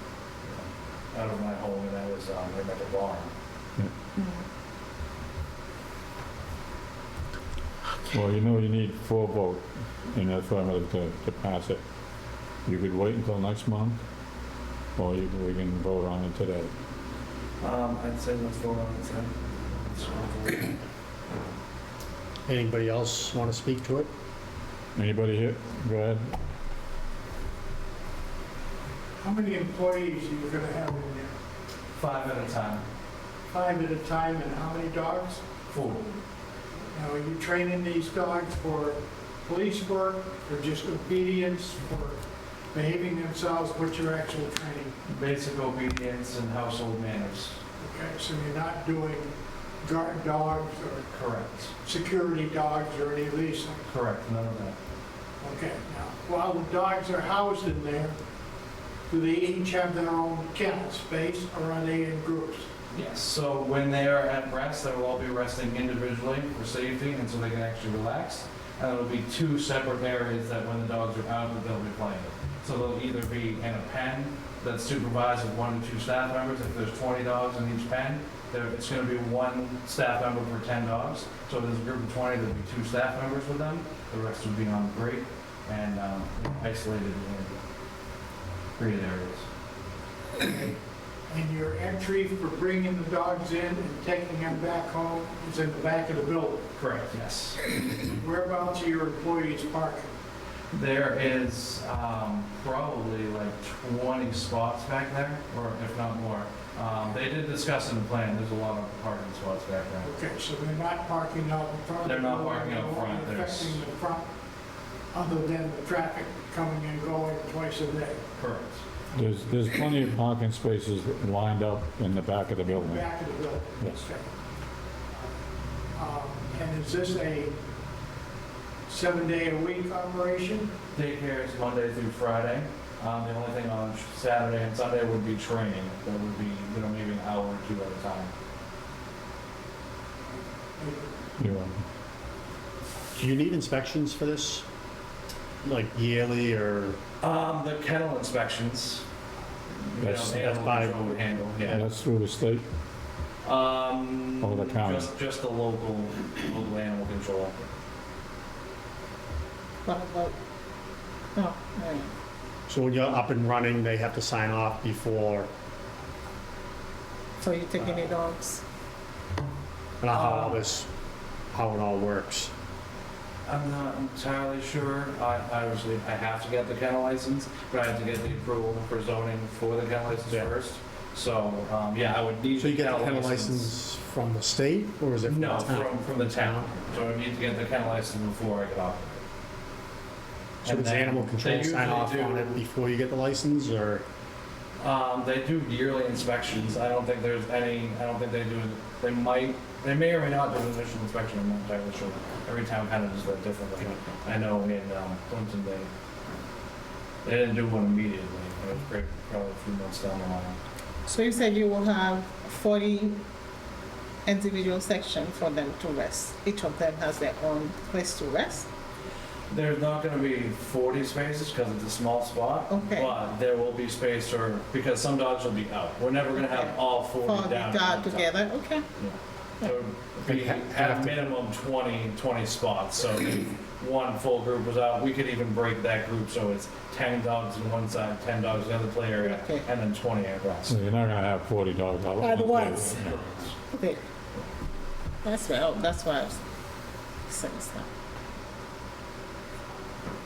Out of my home, and I was um, right by the barn. Well, you know you need four vote in the affirmative to, to pass it. You could wait until next month, or you, we can vote on it today. Um, I'd say let's vote on it then. Let's vote. Anybody else want to speak to it? Anybody here? Go ahead. How many employees are you gonna have in there? Five at a time. Five at a time, and how many dogs? Four. Now, are you training these dogs for police work, for just obedience, for behaving themselves? What's your actual training? Basic obedience and household manners. Okay, so you're not doing guard dogs or Correct. security dogs or any leasing? Correct. None of that. Okay, now, while the dogs are housed in there, do they each have their own kennel space, or are they in groups? Yes. So when they are at rest, they will all be resting individually for safety, and so they can actually relax. And it'll be two separate areas that when the dogs are out, that they'll be playing. So they'll either be in a pen that's supervised with one or two staff members. If there's 20 dogs in each pen, there, it's going to be one staff member per 10 dogs. So if there's a group of 20, there'll be two staff members with them. The rest would be on break and um, isolated in created areas. And your entry for bringing the dogs in and taking them back home is in the back of the building. Correct. Yes. Whereabouts are your employees parking? There is um, probably like 20 spots back there, or if not more. Um, They did discuss in the plan, there's a lot of parking spots back there. Okay, so they're not parking out in front of the They're not building, parking out they're front, only there's- Affecting the front, other than the traffic coming and going twice a day. Correct. There's, there's plenty of parking spaces lined up in the back of the building. Back of the building. Yes. Okay. Um, And is this a seven-day-a-week operation? Daycare is Monday through Friday. Um, The only thing on Saturday and Sunday would be training. That would be, you know, maybe an hour or two at a time. You know. Do you need inspections for this? Like yearly or, Um, The kennel inspections. you know, That's- the that's animal by- control would Handle, yeah. And that's through the state. Um, All the county. Just, just the local, local animal control. so when you're up and running, they have to sign off before, So you take any dogs? and how all this, how it all works. I'm not entirely sure. I, I obviously, I have to get the kennel license, but I have to get the approval for zoning for the kennel license Yeah. first. So, um, yeah, I would need. So you get a the kennel license from the state, or is it from the No, town? from, from the town. So I need to get the kennel license before I get off. So does animal control sign off on it before you get the license, or? Um, they do yearly inspections. I don't think there's any, I don't think they do, they might, they may or may not do an initial inspection, I'm not entirely sure. Every town kind of does that differently. I know in, um, Clinton, they, they didn't do one immediately. It was pretty- probably a few months down the line. So you said you will have forty individual section for them to rest. Each of them has their own place to rest. There's not gonna be forty spaces because it's a small spot. Okay. But there will be space for, because some dogs will be out. We're never gonna have Okay. all forty All down. the at one time. dog together, okay? There would be ha- at a minimum 20, 20 spots, so if one full group was out, we could even break that group, so it's 10 dogs on one side, 10 dogs on the other play area, Okay. and then 20 at So rest. you're not gonna have 40 dogs out. At there. once. Okay. That's well, that's why I was saying that.